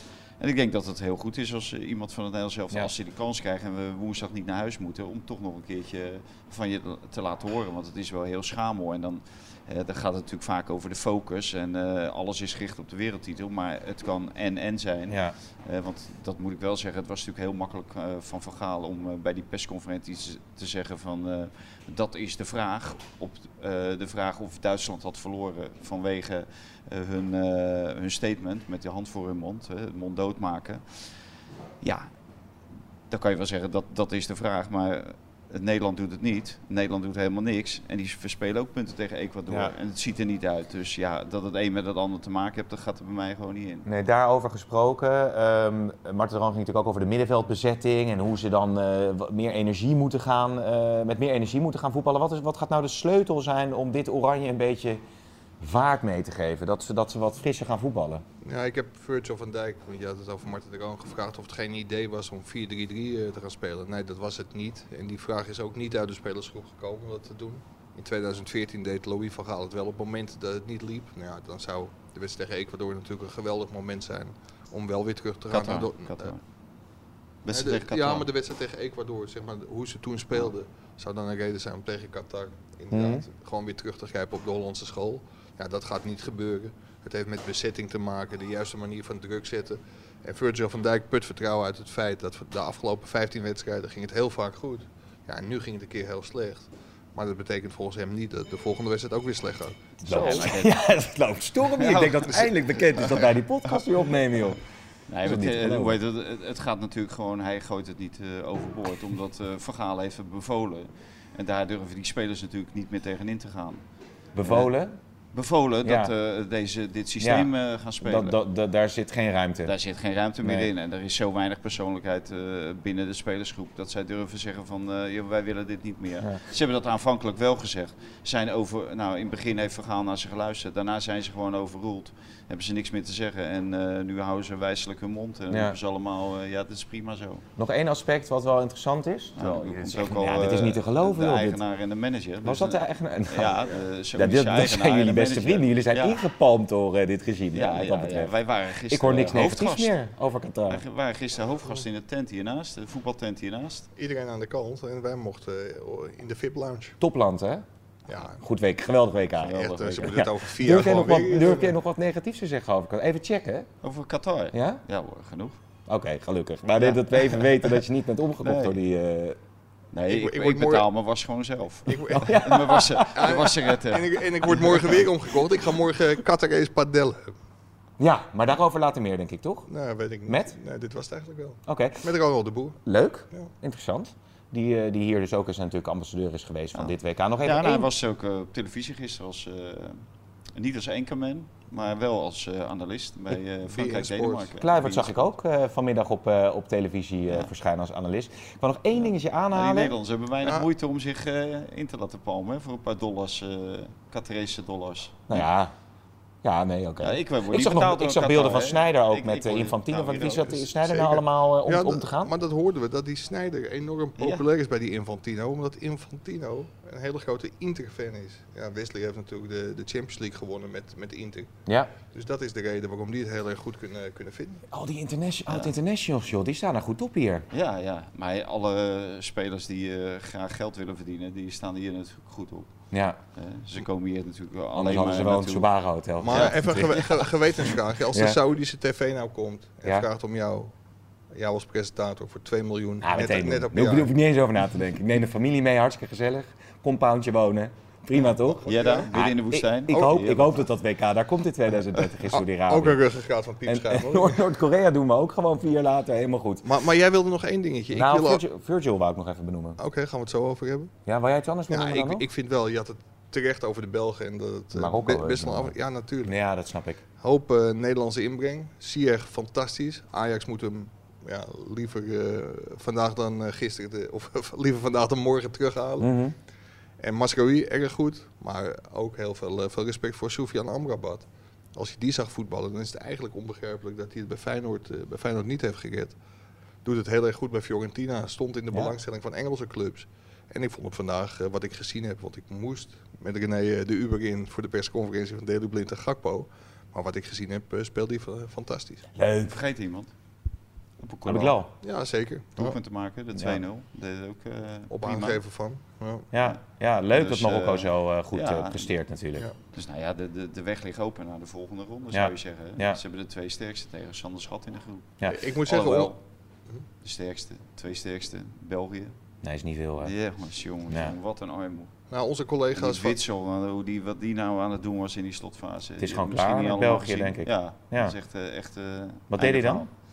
En ik denk dat het heel goed is als eh, iemand van het Nederlands elftal... Ja. als ze de kans krijgt en we woensdag niet naar huis moeten... om toch nog een keertje van je te laten horen. Want het is wel heel schamel. En dan, eh, dan gaat het natuurlijk vaak over de focus. En eh, alles is gericht op de wereldtitel. Maar het kan en-en zijn. Ja, Eh, want dat moet ik wel zeggen, het was natuurlijk heel makkelijk eh, van Van Gaal om eh, bij die persconferentie z- te zeggen van eh, dat is de vraag. Op eh, de vraag of Duitsland had verloren vanwege eh, hun, eh, hun statement met de hand voor hun mond, hè, het mond doodmaken. Ja, dan kan je wel zeggen dat dat is de vraag, maar Nederland doet het niet. Nederland doet helemaal niks en die verspelen ook punten tegen Ecuador Ja. en het ziet er niet uit. Dus ja, dat het een met het ander te maken heeft, dat gaat er bij mij gewoon niet in. nee, daarover gesproken. Ehm Martin de Roon ging natuurlijk ook over de middenveldbezetting en hoe ze dan eh, wat meer energie moeten gaan, eh, met meer energie moeten gaan voetballen. Wat, is, wat gaat nou de sleutel zijn om dit oranje een beetje vaart mee te geven. Dat ze, dat ze wat frisser gaan voetballen. Ja, ik heb Virgil van Dijk, want je had het over Marten de Roon, gevraagd of het geen idee was om 4-3-3 eh, te gaan spelen. Nee, dat was het niet. En die vraag is ook niet uit de spelersgroep gekomen om dat te doen. In 2014 deed Louis van Gaal het wel op momenten dat het niet liep. Nou ja, dan zou de wedstrijd tegen Ecuador natuurlijk een geweldig moment zijn om wel weer terug te gaan. naar Qatar. do- Qatar. eh, Best Nee, de- tegen Qatar. Ja, maar de wedstrijd tegen Ecuador, zeg maar, hoe ze toen speelden, zou dan een reden zijn om tegen Qatar inderdaad Mhm. gewoon weer terug te grijpen op de Hollandse school. Ja, dat gaat niet gebeuren. Het heeft met bezetting te maken, de juiste manier van druk zetten. En Virgil van Dijk put vertrouwen uit het feit dat de afgelopen 15 wedstrijden ging het heel vaak goed. Ja, en nu ging het een keer heel slecht. Maar dat betekent volgens hem niet dat de volgende wedstrijd ook weer slecht gaat. Loopt- Ja, dat loopt storm hier. Ik denk dat het eindelijk bekend is dat wij die podcast weer opnemen, joh. Nee, Is maar het het, niet te eh, geloven? hoe heet het, het- het gaat natuurlijk gewoon, hij gooit het niet eh, overboord, omdat eh Van Gaal heeft het bevolen. En daar durven die spelers natuurlijk niet meer tegenin te gaan. Bevolen, Bevolen Ja. dat eh, deze, dit systeem eh, gaan spelen. dat, dat, dat- daar zit geen ruimte. Daar zit geen ruimte meer Nee. in. En er is zo weinig persoonlijkheid eh, binnen de spelersgroep dat zij durven zeggen van eh, "Ja, wij willen dit niet meer. Ja. Ze hebben dat aanvankelijk wel gezegd. Zijn over, nou, in het begin heeft Vergaal naar ze geluisterd. Daarna zijn ze gewoon overroeld. Hebben ze niks meer te zeggen. En eh, nu houden ze wijselijk hun mond. En Ja. roepen ze allemaal, eh, ja, dit is prima zo. Nog één aspect wat wel interessant is. Nou, Terwijl er je komt zegt, ook al, ja, dit is eh, niet te geloven, De joh. dit- eigenaar en de manager. Was Dus, dat de eh, eigenaar? Nou, Ja, eh, zo ja, is dit, je dat eigenaar zijn en de jullie beste manager. vrienden. Jullie zijn Ja. ingepalmd door eh, dit gezien. wat Ja, dat ja, ja. betreft. wij waren gisteren Ik hoor niks eh, negatiefs hoofdgast. meer over Qatar. Wij waren gisteren hoofdgast in de tent hiernaast, de voetbaltent hiernaast. Iedereen aan de kant en wij mochten eh, in de VIP-lounge. Topland, hè? Ja, Goed week, geweldig WK. echt, eh, WK. ze moeten het over vier jaar Durf jij nog gewoon wat, weer- durf jij nog wat negatiefs te zeggen over Qatar? Even checken, hè? Over Qatar. Ja? Ja hoor, genoeg. Oké, gelukkig. Maar dit- dat we even weten dat je niet bent omgekocht Nee. door die... eh, Nee, Ik- ik, ik ik, word betaal mijn was gewoon zelf. Ik, Mijn wassen, de wasseretten. En ik, en ik word morgen weer omgekocht. Ik ga morgen Qatar padellen. Ja, maar daarover later meer, denk ik, toch? Nou, weet ik niet. Met? Nee, dit was het eigenlijk wel. Oké, Met Ronald de Boer. leuk. Ja. Interessant. Die, eh, die hier dus ook eens natuurlijk ambassadeur is geweest van Ja. dit WK. Nog even Ja, nou, hij één- was ook eh, op televisie gisteren als, eh, niet als anchorman, maar wel als eh, analist bij eh, Frankrijk-Denemarken. Kluivert zag ik ook eh, vanmiddag op, eh, op televisie eh, Ja. verschijnen als analist. Ik wil nog één dingetje Nou, die aanhalen. Nederlanders hebben weinig Ja. moeite om zich eh, in te laten palmen hè, voor een paar dollars, eh Qatarese dollars. nou ja, ja nee, oké. Ja, ik, word niet zag, nog- betaald ik door zag Qatar, beelden van hè. Snijder ook Ik- met ik eh, word- Infantino. nou, Want wie weer zat ook. die Snijder nou Zeker. allemaal eh, om, Ja, om d- te gaan? Maar dat hoorden we, dat die Snijder enorm populair is bij die Infantino. Omdat Infantino een hele grote Inter-fan is. Ja, Wesley heeft natuurlijk de, de Champions League gewonnen met, met Inter. Ja. Dus dat is de reden waarom die het heel erg goed kunnen, kunnen vinden. Al Oh, die interna- oud-internationals, joh, die staan er goed op hier. Ja, ja, maar alle spelers die eh, graag geld willen verdienen, die staan hier natuurlijk goed op. Ja, Eh, ze komen hier natuurlijk wel anders alleen maar hadden ze wel een naartoe. Subaru-hotel. Maar even een gewe- ge- gewetensvraag. Als de Ja. Saoedische tv nou komt en Ja. vraagt om jou, jou als presentator voor 2 miljoen. Ja, Ah, meteen. net op Daar hoef, jaar. hoef ik niet eens over na te denken. Ik neem de familie mee, hartstikke gezellig. Compoundje wonen. Prima toch? Ja, daar, midden in de Ah, woestijn. Oh, Ik, ik hoop, ik hoop dat dat WK daar komt in 2030 in Saudi-Arabië. Ook een ruggengraat van Piep En, Schuim, en hoor. Noord- Noord-Korea doen we ook gewoon vier jaar later helemaal goed. Maar, maar jij wilde nog één dingetje. Ik nou, wil- Virgil, Virgil wou ik nog even benoemen. Oké, gaan we het zo over hebben? Ja, wil jij iets anders Ja, benoemen ik, dan nog? ik vind wel, je had het terecht over de Belgen en dat het eh, Marokko be- ook best wel nog. af... Ja, natuurlijk. Ja, dat snap ik. Hoop eh, Nederlandse inbreng. Sier, fantastisch. Ajax moet hem ja, liever eh, vandaag dan eh, gisteren, de- of liever vandaag dan morgen terughalen. Mhm. En Mascaroui, erg goed. Maar ook heel veel, eh, veel respect voor Soufiane Amrabat. Als je die zag voetballen, dan is het eigenlijk onbegrijpelijk dat hij het bij Feyenoord, eh, bij Feyenoord niet heeft gered. Doet het heel erg goed bij Fiorentina. Stond in de Ja. belangstelling van Engelse clubs. En ik vond hem vandaag, eh, wat ik gezien heb, want ik moest met René eh, de Uber in voor de persconferentie van Delu Blind en Gakpo. Maar wat ik gezien heb, eh, speelde hij fa- fantastisch. Leuk. Vergeet iemand. Op Heb ik wel. Ja, zeker. Ja, Doelpunt te maken, de 2-0. Deed het ook eh, Op prima. aangeven van. Ja. Ja, ja leuk Dus, dat Marokko eh, zo eh, goed ja. eh, presteert natuurlijk. Ja. Dus nou ja, de, de, de weg ligt open naar de volgende ronde, Ja. zou je zeggen. hè. Ja. Ze hebben de twee sterkste tegen Sander Schat in de groep. Ja. Ik moet zeggen, Alhoewel, de sterkste, twee sterkste, België. Nee, is niet veel. Ja, eh. jongens, jongens, Ja. jongen, wat een armoe. nou, onze En collega's die van, Witsel, nou, hoe die, wat die nou aan het doen was in die slotfase. Het is je gewoon hebt klaar misschien niet met allemaal België, denk ik. Ja, Ja. dat is echt... eh, echt eh, Wat einde deed hij dan? verhaal.